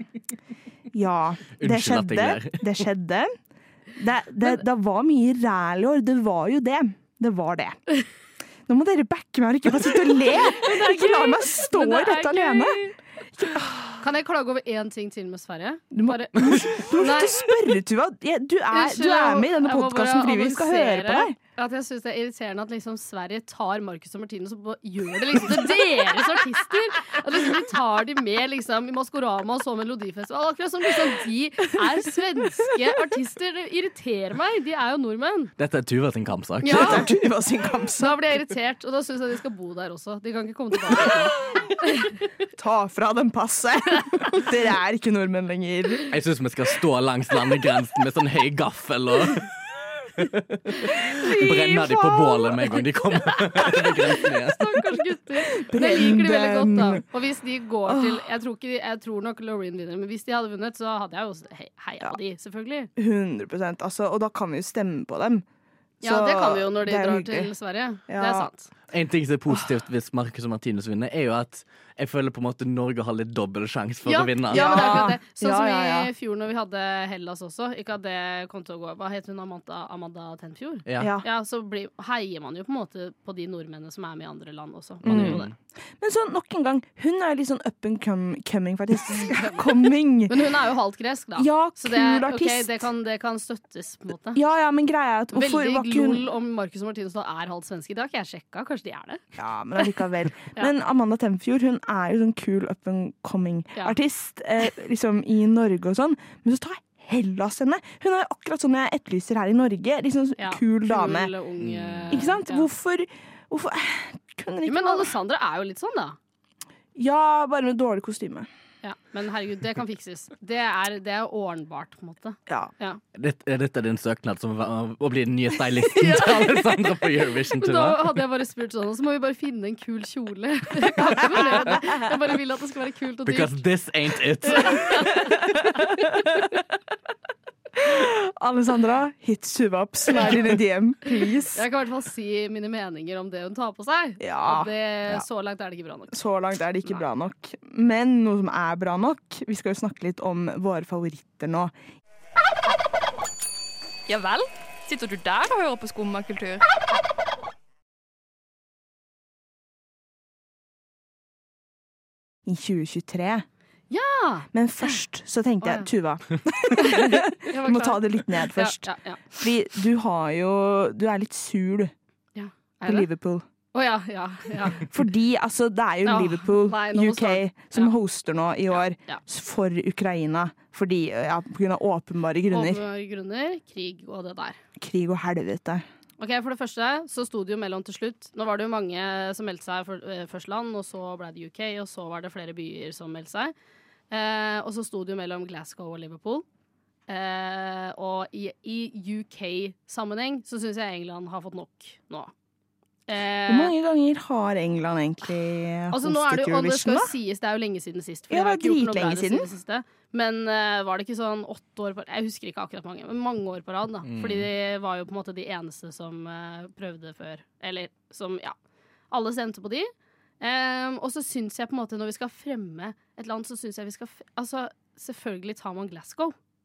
ja, det Unnskyld at jeg skjedde. ler. Det skjedde. Det, det, det var mye ræl i år. Det var jo det. Det var det. Nå må dere backe meg og ikke bare sitte og le! Ikke la meg stå Men i det er dette gøy. alene. Kan jeg klage over én ting til med Sverige? Du må- Bare- Du må Nei. slutte å spørre, Tuva. Jeg- Du er, du er med i denne Jeg må bare podkasten fordi vi skal høre på annonsere deg. At jeg syns det er irriterende at liksom Sverige tar Marcus og Martinus og bare gjør det liksom til deres artister. At liksom de tar de med liksom i Maskorama og så Melodifestival. Akkurat som liksom de er svenske artister. Det irriterer meg. De er jo nordmenn. Dette er Tuva sin kampsak. Ja. Dette er Tuva sin kampsak. Da blir jeg irritert, og da syns jeg de skal bo der også. De kan ikke komme tilbake. Ta fra dem passet! Dere er ikke nordmenn lenger. Jeg syns vi skal stå langs landegrensen med sånn høy gaffel og Brenne de på bålet med en gang de kommer over grensen igjen. Stakkars gutter. Men jeg liker de veldig godt, da. Og hvis de går til Jeg tror, ikke, jeg tror nok Loreen vinner, men hvis de hadde vunnet, så hadde jeg jo he- heia på de, selvfølgelig. 100 altså, Og da kan vi jo stemme på dem. Ja, Så det kan vi jo når de det er drar hyggelig. til Sverige. Ja. Det er sant. En ting som er positivt hvis Marcus og Martinus vinner, er jo at jeg føler på en måte Norge har litt dobbel sjanse for ja, å vinne. ja, men det er Ja. akkurat det. Sånn Ja, som ja, ja. i fjor når vi hadde Hellas også. Ikke at det kom til å gå Hva het hun? Amanda, Amanda Tenfjord? Ja. Ja. Ja, så blir, heier man jo på en måte på de nordmennene som er med i andre land også. Man Mm. gjør jo det. Men så nok en gang, hun er jo litt sånn up and com coming, faktisk. Coming! Men hun er jo halvt gresk, da. Ja, så det, er- kul ok, artist. det, kan, det kan støttes, på en måte. Ja, ja, men greia er at hvorfor var Veldig ikke hun lol om Marcus og Martinus da er halvt svenske. Det har ikke jeg sjekka. Kanskje de er det? Ja, men allikevel. Men Amanda Temfjord hun er jo sånn kul up and Ja. coming-artist eh, liksom i Norge og sånn. Men så tar Hellas henne! Hun er jo akkurat sånn jeg etterlyser her i Norge. Liksom Ja, kul dame. ung, Mm. eh, Ikke sant? ja. Hvorfor, hvorfor kunne det Ja, ikke Men være- Alessandra er jo litt sånn, da. Ja, bare med dårlig kostyme. Ja, men herregud, det kan fikses. Det er, det er ordnbart, på en måte. Ja. Ja. Dette, er dette din søknad som var- å bli den nye stylisten til Alexandra på Eurovision? Men da Tuva? hadde jeg bare spurt sånn, og så må vi bare finne en kul kjole. Jeg kan ikke vurdere det. Jeg bare vil at det skal være kult og dyrt. Because this ain't it. Alessandra, hit Tuva opp. Slide in a DM, please. Jeg kan i hvert fall si mine meninger om det hun tar på seg. Ja. Og det, Ja. Så langt er det ikke bra nok. Så langt er det ikke Nei. bra nok. Men noe som er bra nok Vi skal jo snakke litt om våre favoritter nå. Ja vel? Sitter du der og hører på skummakultur? I 2023. Ja, Men først så tenkte jeg, Å, Tuva, jeg du var må ta klar. det litt ned først. Ja, ja, ja. Fordi du har jo Du er litt sur, du, på Er det? Liverpool. Å ja, ja, ja. Fordi altså, det er jo Ja, Liverpool, nei, nå må UK, snart- som ja. hoster nå i år ja. for Ukraina. Fordi, ja, på grunn av åpenbare grunner. Åpenbare grunner, krig og det der. Krig og helvete. Ok, For det første så sto det jo mellom til slutt. Nå var det jo mange som meldte seg for, eh, først land, og så ble det UK, og så var det flere byer som meldte seg. Eh, og så sto det jo mellom Glasgow og Liverpool. Eh, og i, i UK-sammenheng så syns jeg England har fått nok nå. Eh, Hvor mange ganger har England egentlig Altså, nå er hostet det, jo- og det Eurovision, skal jo eh, da? sies, det er jo lenge siden sist. for Ja, jeg har det er ikke gjort noe dritlenge bedre siden. det siste. Men eh, var det ikke sånn åtte år på Jeg husker ikke akkurat mange, men mange år på rad. da Fordi de var jo på en måte de eneste som eh, prøvde før. Eller som Ja. Alle stemte på de. Ehm, og så syns jeg på en måte når vi skal fremme et land, så syns jeg vi skal f Altså, selvfølgelig tar man Glasgow.